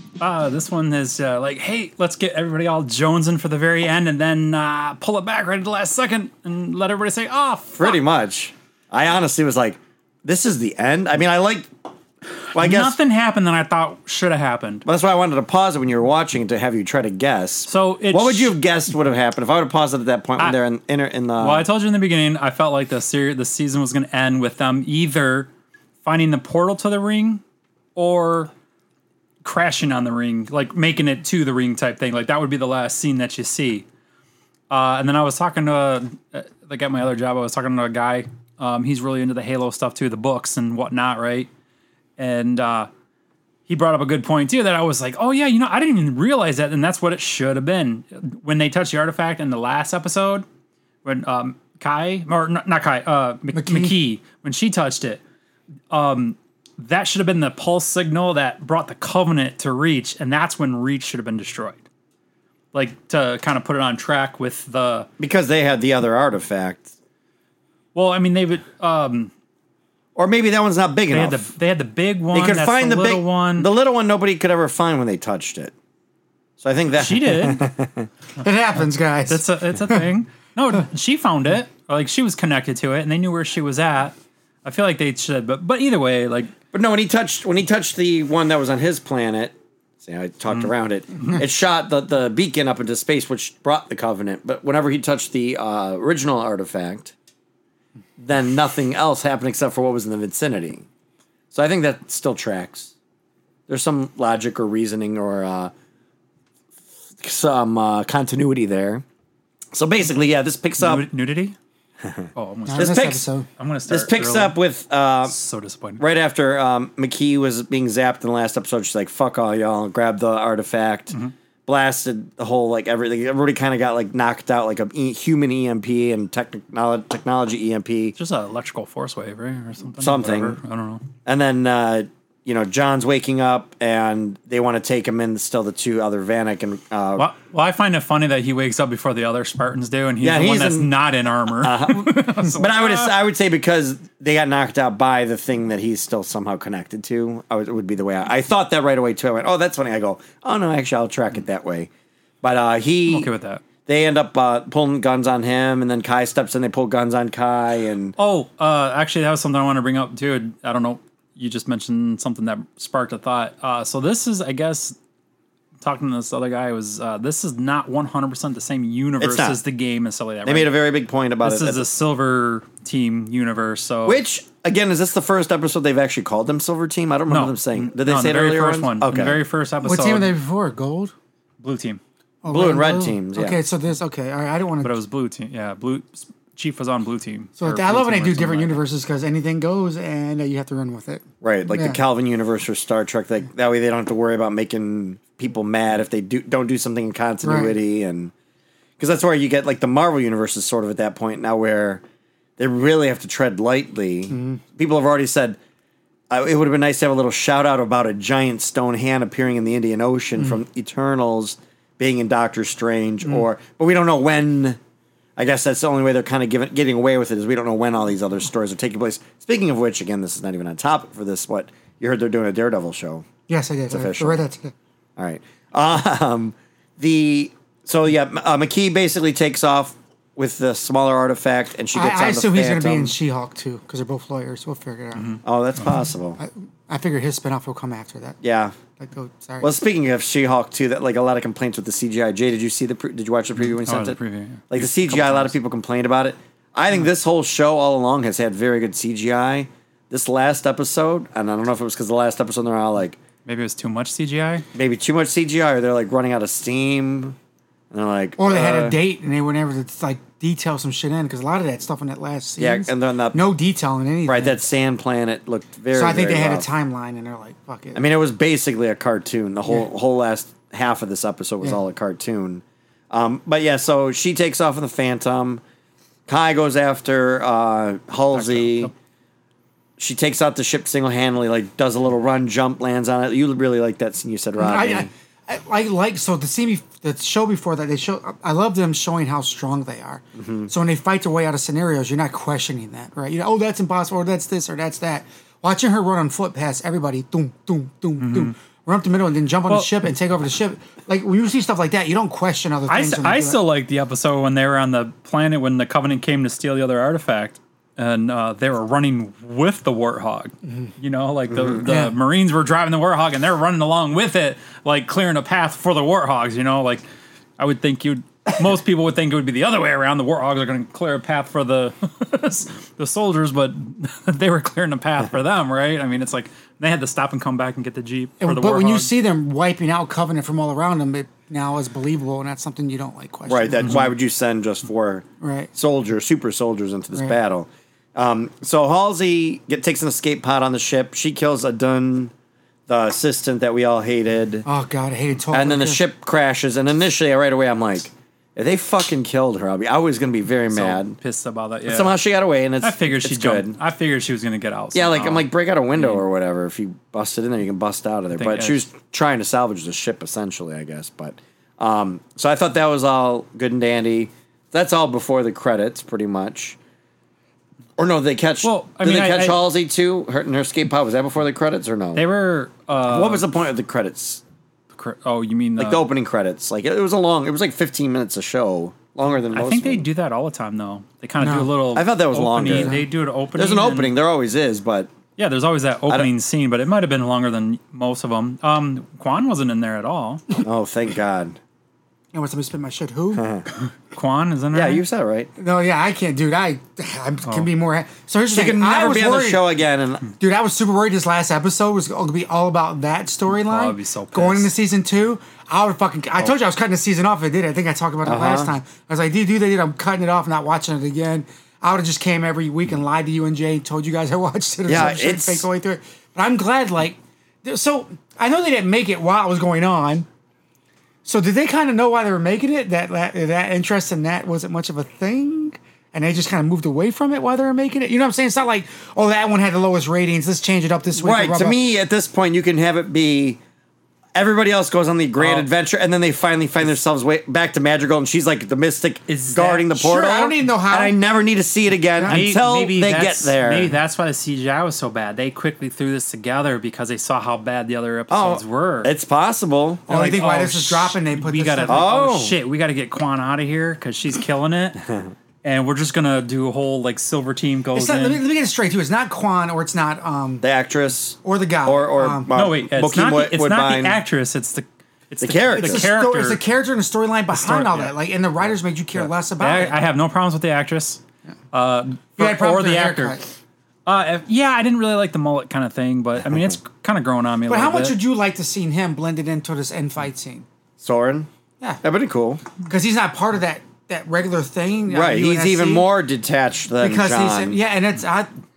Uh, this one is uh, like, hey, let's get everybody all jonesing for the very end, and then uh, pull it back right at the last second, and let everybody say, "Oh, fuck. Pretty much. I honestly was like, this is the end? I mean, I like. Well, I guess. nothing happened that I thought should have happened." Well, that's why I wanted to pause it when you were watching to have you try to guess. So it what would you sh- have guessed would have happened if I would have paused it at that point when I- they're in, in, in the? Well, I told you in the beginning, I felt like the series, the season was going to end with them either finding the portal to the ring or crashing on the ring, like making it to the ring type thing. Like that would be the last scene that you see. Uh, and then I was talking to a, like at my other job, I was talking to a guy. Um, he's really into the Halo stuff too, the books and whatnot, right? And uh, he brought up a good point too that I was like, oh yeah, you know, I didn't even realize that, and that's what it should have been when they touched the artifact in the last episode when um Kai or not, not Kai uh Mc- McKee. when she touched it um that should have been the pulse signal that brought the covenant to reach and that's when reach should have been destroyed like to kind of put it on track with the because they had the other artifact, well I mean they would um or maybe that one's not big they enough. had the they had the big one they could that's find the, the, little big one The little one nobody could ever find when they touched it. So I think that she did it happens, guys. It's a it's a thing. No, she found it. Like she was connected to it, and they knew where she was at. I feel like they should, but but either way, like But no, when he touched when he touched the one that was on his planet, see, I talked Mm-hmm. around it. It shot the, the beacon up into space, which brought the Covenant. But whenever he touched the uh, original artifact, then nothing else happened except for what was in the vicinity. So I think that still tracks. There's some logic or reasoning or uh, some uh, continuity there. So basically, yeah, this picks up. nu- nudity. Oh, I'm Not gonna start, in this this picks- episode. I'm gonna start This picks early. up with uh, So disappointed. right after um, McKee was being zapped in the last episode, she's like, "Fuck all y'all!" Grabbed the artifact, blasted the whole like everything. Everybody kind of got like knocked out, like a e- human EMP and technolo- technology E EMP. Just an electrical force wave, right, or something. Something. Whatever. I don't know. And then uh, you know John's waking up, and they want to take him in. Still, the two other Vanek and uh, Well, well, I find it funny that he wakes up before the other Spartans do, and he's Yeah, the one he's that's in- Uh-huh. not in armor. But I would I would say because they got knocked out by the thing that he's still somehow connected to. I would, would be the way I, I thought that right away too. I went, oh, that's funny. I go, oh no, actually, I'll track it that way. But uh, he I'm okay with that. They end up uh, pulling guns on him, and then Kai steps in. They pull guns on Kai, and Oh, uh, actually, that was something I want to bring up too. I don't know. You just mentioned something that sparked a thought. Uh, so this is, I guess, talking to this other guy was uh, this is not one hundred percent the same universe It's not. as the game and stuff like that. they made a very big point about this it. is a silver team universe. So which again is this the first episode they've actually called them Silver Team? I don't remember no, them saying. no, Did they in say the it very earlier? first on? one? Okay, Okay. the very first episode. What team were they before? Gold? Blue team, Oh, Blue and red teams, yeah. Okay, so there's okay. All right, I don't want but it to. was blue team. Yeah, blue chief was on blue team. So or I blue love when they do team or something different like that. universes because anything goes, and uh, you have to run with it. Right, like Yeah. the Calvin universe or Star Trek. Like that way, they don't have to worry about making people mad if they do don't do something in continuity, and because that's where you get like the Marvel universe is sort of at that point now where they really have to tread lightly. People have already said uh, it would have been nice to have a little shout out about a giant stone hand appearing in the Indian Ocean from Eternals being in Doctor Strange, or but we don't know when. I guess that's the only way they're kind of giving, getting away with it is we don't know when all these other stories are taking place. Speaking of which, again, this is not even on topic for this, but you heard they're doing a Daredevil show. Yes, I did. I official. read that today. All right. Um, the so yeah, M- uh, McKee basically takes off with the smaller artifact, and she gets. I, I on assume the he's going to be in Phantom. She-Hulk too because they're both lawyers. We'll figure it out. oh, that's possible. I figure his spinoff will come after that. yeah. Like, oh, sorry. Well, speaking of She-Hulk too, that like a lot of complaints with the CGI. Jay, did you see the? Pre- did you watch the preview when you Oh, sent the it? preview, yeah. Like the CGI, a lot of people complained about it. I Mm-hmm. think this whole show all along has had very good CGI. This last episode, and I don't know if it was because the last episode they're all like Maybe it was too much CGI. maybe too much CGI, or they're like running out of steam, and they're like, or they had uh, a date and they were never to like detail some shit in because a lot of that stuff in that last scene. Yeah, and then that- no detail in anything. Right, that sand planet looked very. So I think very they had a rough. timeline and they're like, fuck it. I mean, it was basically a cartoon. The whole Yeah. whole last half of this episode was Yeah. all a cartoon. Um, but yeah, so she takes off in the Phantom. Kai goes after uh, Halsey. Yep. She takes out the ship single handedly. Like does a little run, jump, lands on it. You really like that scene you said, Rodney. I, I, I, I like so the see the show before that they show I love them showing how strong they are. So when they fight their way out of scenarios, you're not questioning that, right? You know, oh that's impossible, or that's this, or that's that. Watching her run on foot past everybody, doom, doom, doom, doom, run up the middle and then jump on Well- the ship and take over the ship. Like when you see stuff like that, you don't question other I, things. s- when they I do it. still like the episode when they were on the planet when the Covenant came to steal the other artifact, and uh, they were running with the Warthog. You know, like the, the Yeah. Marines were driving the Warthog and they're running along with it, like clearing a path for the Warthogs. You know, like I would think you'd. Most people would think it would be the other way around. The Warthogs are going to clear a path for the the soldiers, but they were clearing a path for them, right? I mean, it's like they had to stop and come back and get the jeep. for the but when you Warthog. see them wiping out Covenant from all around them, it now is believable, and that's something you don't like question. Right. That why would you send just four Mm-hmm. Right. soldiers, super soldiers, into this Right. battle? Um, so Halsey get, takes an escape pod on the ship. She kills Adun, the assistant that we all hated, oh God, I hated talking. and then the ship crashes. And initially, right away, I'm like, if they fucking killed her, I'll be, I was gonna be very So mad. pissed about that. Yeah. Somehow she got away, and it's I figured she it's jumped. good. I figured she was gonna get out. Yeah, like I'm somehow. like break out a window or whatever. If you bust it in there, you can bust out of there. think But I- she was trying to salvage the ship essentially, I guess. But um, so I thought that was all good and dandy. That's all before the credits, pretty much. Or no, they catch. Well, I did mean, they I- catch I- Halsey too? Her and her skate pod was that before the credits or no? Um, they were. Uh, what was the point of the credits? cr- oh, you mean Like the opening credits? Like it, it was a long. It was like 15 minutes a show, longer than most. I think of they them. do that all the time though. They kind of No. do a little. I thought that was opening- longer. They do an opening. There's an and- opening. There always is, but yeah, there's always that opening scene, but it might have been longer than most of them. Um, Quan wasn't in there at all. oh, thank God. You know, when somebody spit my shit, who? Quan is in Yeah, there. you said it right. no, yeah, I can't, dude. I, I can be more. So here's the Oh. She thing. can I never was be on worried, the show again, and dude. I was super worried. This last episode was going to be all about that storyline. Oh, I'd be so going into pissed. season two. I would fucking. I told you I Oh. was cutting the season off. I did. I think I talked about it last Uh-huh. time. I was like, dude, dude, dude, I'm cutting it off. Not watching it again. I would have just came every week and lied to you and Jay. Told you guys I watched it. Or Yeah, some shit, it's- fake the way through it. But I'm glad. Like, th- so I know they didn't make it while it was going on. So did they kind of know why they were making it? That that, that interest in that wasn't much of a thing, and they just kind of moved away from it while they were making it. You know what I'm saying? It's not like oh that one had the lowest ratings. Let's change it up this week. Right. blah, To blah. me, at this point, you can have it be everybody else goes on the grand Oh. adventure, and then they finally find themselves way back to Madrigal, and she's like the mystic Is that- guarding the Sure, portal. I don't even know how. And I never need to see it again Maybe- until maybe they get that's- there. Maybe that's why the CGI was so bad. They quickly threw this together because they saw how bad the other episodes were. Oh, It's possible. Oh, I think why this sh- is dropping. They put we this gotta stuff- oh. Oh. shit we gotta get Quan out of here because she's killing it and we're just gonna do a whole like silver team goes It's not, in let, me, let me get it straight too. It's not Quan or it's not um The actress, or the guy or or um, uh, no wait it's Joaquin not, Wo- the, it's not Woodbine. the actress it's the it's the, character. the it's, character The sto- it's the character and the storyline behind story- all yeah. that. Like and the writers made you care less about I, it. I have no problems with the actress uh, You for- had problems or with the her actor haircut. uh, if- yeah I didn't really like the mullet kind of thing but I mean it's kind of growing on me a But little how much bit. would you like to seen him blended into this end fight scene? Soren. Yeah, That'd been cool. because he's not part of that that regular thing. you know, right. He's UNSC, even more detached than because John. he's yeah, and it's I. you